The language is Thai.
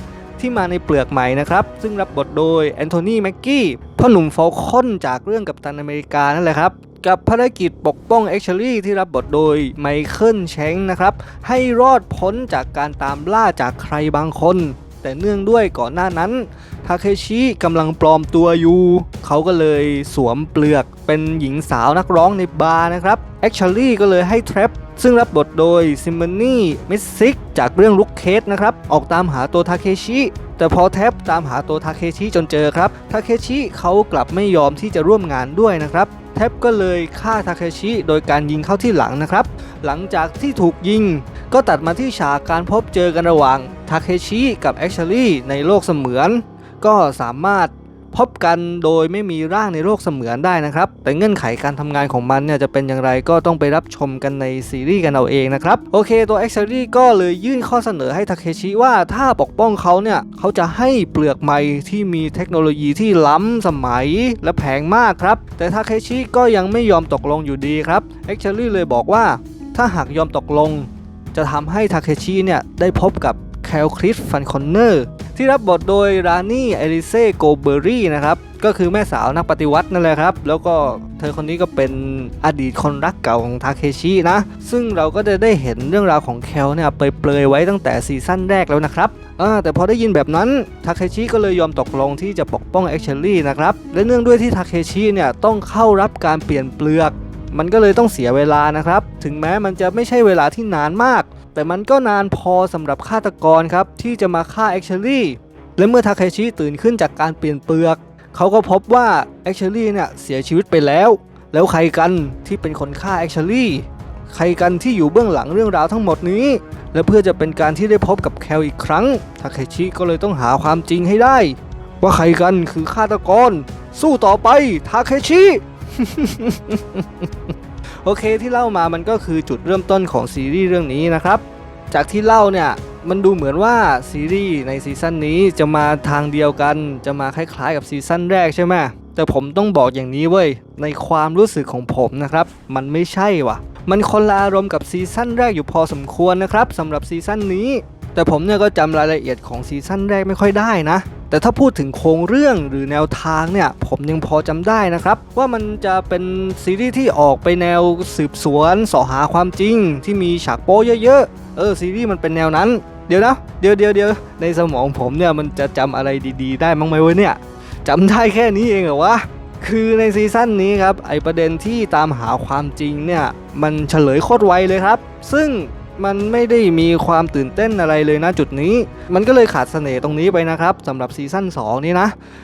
ที่มาในเปลือกใหม่นะครับ ซึ่งรับบทโดยแอนโทนีแม็กกี้พ่อหนุ่มฟอลคอนจากเรื่องกับตันอเมริกานั่นแหละครับ กับภารกิจปกป้องเอ็กชลีที่รับบทโดยไมเคิลเชงนะครับ ให้รอดพ้นจากการตามล่าจากใครบางคน แต่เนื่องด้วยก่อนหน้านั้นทาเคชิกำลังปลอมตัวอยู่ เขาก็เลยสวมเปลือกเป็นหญิงสาวนักร้องในบาร์นะครับแอคชาลี่ก็เลยให้แทรป ซึ่งรับบทโดยซิม m นี่มิสซิกจากเรื่องลุกเคสนะครับ ออกตามหาตัวทาเคชิแต่พอแทบตามหาตัวทาเคชิจนเจอครับ ทาเคชิเขากลับไม่ยอมที่จะร่วมงานด้วยนะครับ แทบก็เลยฆ่าทาเคชิโดยการยิงเข้าที่หลังนะครับ หลังจากที่ถูกยิง ก็ตัดมาที่ฉากการพบเจอกันระหว่างทาเคชิกับแอคชาลี่ในโลกเสมือน ก็สามารถ พบกันโดยไม่มีร่างในโลกเสมือนได้นะครับ แต่เงื่อนไขการทำงานของมันเนี่ยจะเป็นอย่างไรก็ต้องไปรับชมกันในซีรีส์กันเอาเองนะครับ โอเคตัว a อ c ซ a รี่ก็เลยยื่นข้อเสนอให้ทาเคชิว่าถ้าปกป้องเขาเนี่ยเขาจะให้เปลือกไม้ที่มีเทคโนโลยีที่ล้ำสมัยและแพงมากครับ แต่ทาเคชิก็ยังไม่ยอมตกลงอยู่ดีครับ a อ c ซ a รี่เลยบอกว่า ถ้าหากยอมตกลง จะทำให้ทาเคชิเนี่ยได้พบกับแคลคริสฟันคอนเนอร์ ที่รับบทโดยรานี่เอลิเซ่โกเบอรี่นะครับก็คือแม่สาวนักปฏิวัตินั่นแหละครับ แล้วก็เธอคนนี้ก็เป็นอดีตคนรักเก่าของทาเคชินะ ซึ่งเราก็จะได้เห็นเรื่องราวของแคลเนี่ยเปรยๆไว้ตั้งแต่ซีซั่นแรกแล้วนะครับแต่พอได้ยินแบบนั้นทาเคชิก็เลยยอมตกลงที่จะปกป้องแอคเชลลี่นะครับ และเนื่องด้วยที่ทาเคชิเนี่ยต้องเข้ารับการเปลี่ยนเปลือก มันก็เลยต้องเสียเวลานะครับ ถึงแม้มันจะไม่ใช่เวลาที่นานมาก แต่มันก็นานพอสำหรับฆาตกรครับที่จะมาฆ่าแอคเชอรี่และเมื่อทาเคชิตื่นขึ้นจากการเปลี่ยนเปลือก เขาก็พบว่าแอคเชอรี่เนี่ยเสียชีวิตไปแล้ว แล้วใครกันที่เป็นคนฆ่าแอคเชอรี่ใครกันที่อยู่เบื้องหลังเรื่องราวทั้งหมดนี้ และเพื่อจะเป็นการที่ได้พบกับแคลอีกครั้งทาเคชิก็เลยต้องหาความจริงให้ได้ ว่าใครกันคือฆาตกร สู้ต่อไปทาเคชิ โอเคที่เล่ามามันก็คือจุดเริ่มต้นของซีรีส์เรื่องนี้นะครับ จากที่เล่าเนี่ยมันดูเหมือนว่าซีรีส์ในซีซั่นนี้จะมาทางเดียวกัน จะมาคล้ายๆกับซีซั่นแรกใช่ไหมแต่ผมต้องบอกอย่างนี้เว้ย ในความรู้สึกของผมนะครับ มันไม่ใช่ว่ะ มันคนละอารมณ์กับซีซั่นแรกอยู่พอสมควรนะครับสำหรับซีซั่นนี้ แต่ผมเนี่ยก็จำรายละเอียดของซีซั่นแรกไม่ค่อยได้นะ แต่ถ้าพูดถึงโครงเรื่องหรือแนวทางเนี่ยผมยังพอจำได้นะครับ ว่ามันจะเป็นซีรีส์ที่ออกไปแนวสืบสวนสอหาความจริง ที่มีฉากโป๊เยอะๆ เออซีรีส์มันเป็นแนวนั้น เดี๋ยวนะเดี๋ยวเดี๋ยวเดี๋ยวในสมองผมเนี่ยมันจะจำอะไรดีๆ ได้มั้งไหมวะเนี่ยจำได้แค่นี้เองเหรอวะคือในซีซั่นนี้ครับไอประเด็นที่ตามหาความจริงเนี่ยมันเฉลยโคตรไวเลยครับ ซึ่ง มันไม่ได้มีความตื่นเต้นอะไรเลยนะจุดนี้ มันก็เลยขาดเสน่ห์ตรงนี้ไปนะครับสำหรับซีซั่น2 นี้นะ